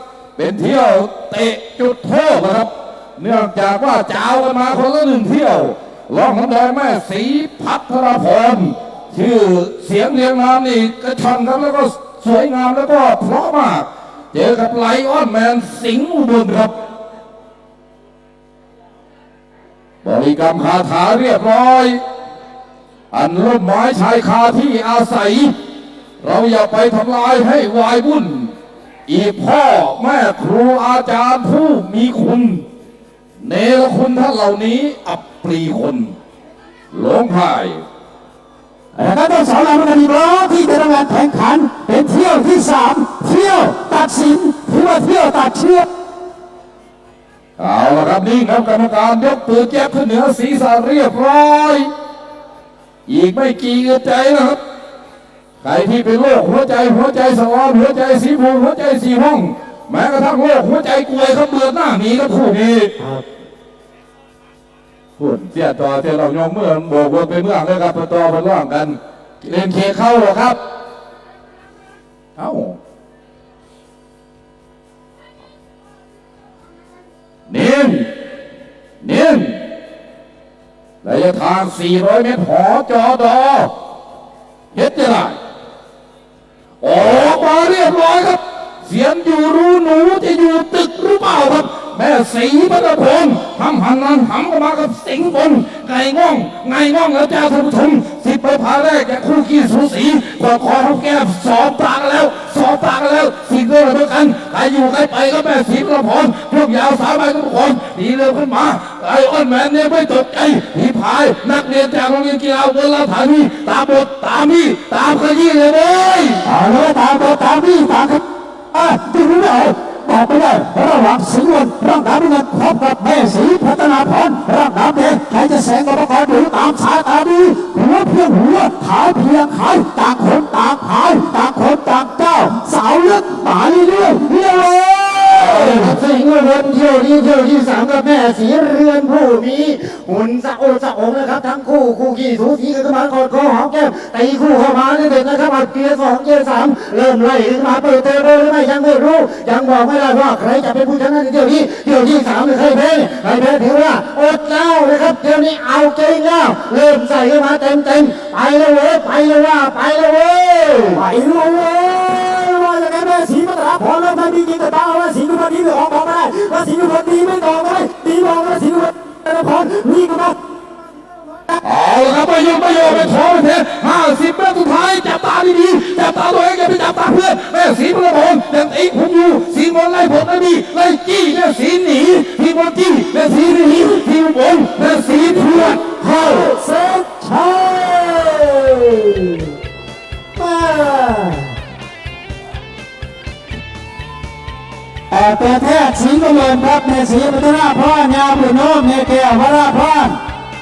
เป็นเที่ยวเตะจุดโทษนะครับ เนื่องจากว่าเจ้ากันมาคนละหนึ่งเที่ยวรองน้ำแดงแม่สีพัทรพรชื่อเสียงเรียงนามนี่กระชอนครับแล้วก็สวยงามแล้วก็เพราะมาก เจอกับไลออนแมนสิงห์อุบลครับบริกรรมคาถาเรียบร้อย อันร่มไม้ชายคาที่อาศัย เราอย่าไปทำลายให้วายวุ่น อีกพ่อแม่ครูอาจารย์ผู้มีคุณ เนรคุณท่านเหล่านี้ อับปรีคนหลงพายแล้วก็ต้องสอนเราในดีบล้อที่จะทำการแข่งขัน เป็นเที่ยวที่สามเที่ยวตัดสินถือว่าเที่ยวตัดเชือกเอาละครับนี่ครับกรรมการยกปืนแก๊บขึ้นเหนือศีรษะเรียบร้อย อีกไม่กี่อึดใจนะครับ ใครที่เป็นโรคหัวใจหัวใจสวอนหัวใจสีภูหัวใจสีห้องแม้กระทั่งโรคหัวใจกลวยเขาเบือหน้าหนีก็คู่นี้พูดเสียต่อเสียเรายองเมื่อโบกวนไปเมื่อเลยครับต่อไปร่วมกัน เล่นเคเข้าหรอครับ เอ้านิ่งนิ่งระยะทาง 400 เมตร หอจอดอเฮ็ดจะได้ เสียนอยู่รู้หนูจะอยู่ตึกหรือเปล่าครับ แม่สีพระพงศ์ทำหันนั้นหำออกมากับสิงห์บนไก่ง่องไงง่องแล้วเจ้าท่านผู้ชมสิบไปพาแรกจากคู่กี้สูสีกอดคอเขาแก้สอบปากแล้ว สอบปากแล้วสิ่งเดียวกันใครอยู่ใครไปก็แม่สีพระพรพวกยาวสามใบทุกคนดีเร็วขึ้นมาไอออนแมนเนี่ยไม่ตกใจผีพาย นักเรียนจากโรงเรียนกีฬาเวลาฐานีตามบทตามีตามขยี้เลยเว้ยเอาเลยตามตัวตามีตามครับอะ ดูไม่ได้บอกไปได้ระหว่างสิงห์วันร่างดาบเงินพบกับแม่สีพัฒนาพรร่างน้ำแดงใครจะแสงกรกรดูตามสายตาดีหัวเพียงหัวขาเพียงขายต่างคนต่างขายต่างคนต่างเจ้า สาวเลือดตายเรื่อยเรื่อย สิงห์วนเที่ยวนี้เที่ยวที่สามกับแม่สีเรือนผู้มีหุ่นสะโอสะองนะครับ ทั้งคู่คู่ขี่สูสีกันมากอดคอหอมแก้มตีคู่เข้ามาเด็ดนะครับอัดเกียร์สองเกียร์สามเริ่มไล่ขึ้นมาเปิดเทอร์โบหรือไม่ยังไม่รู้ ยังบอกไม่ได้ว่าใครจะเป็นผู้ชนะในเที่ยวนี้เที่ยวที่สามหรือใครแพ้ใครแพ้ถือว่าอดเจ้านะครับเที่ยวนี้เอาเก่งแล้วเริ่มใส่ขึ้นมาเต็มเต็มไปแล้วเว้ยไปแล้วว่าไปแล้วเว้ยไปเลย ดีจริงแต่ตาว่าสีนุพันธ์ดีไม่ออกบอกไม่ได้ว่าสีนุพันธ์ดีไม่ต่อไม่ได้ดีบอกว่าสีนุพันธ์พรนี่ก็มาเอาละครับไม่ยอมไม่ยอมไม่ท้อไม่แท้ห้าสิบเมตรสุดท้ายจับตาดีๆจับตาตัวเองอย่าไปจับตาเพื่อนแม่สีพระพงศ์ยังตีผมอยู่สีบอลไล่ผมไล่ดีไล่จี้แม่สีหนีทีบอลจี้แม่สีหนีทีบอลแม่ส ตัวแทกสิงคโปร์ครับในสีพัฒนาพรยาบุญโนมในแก้ววราพร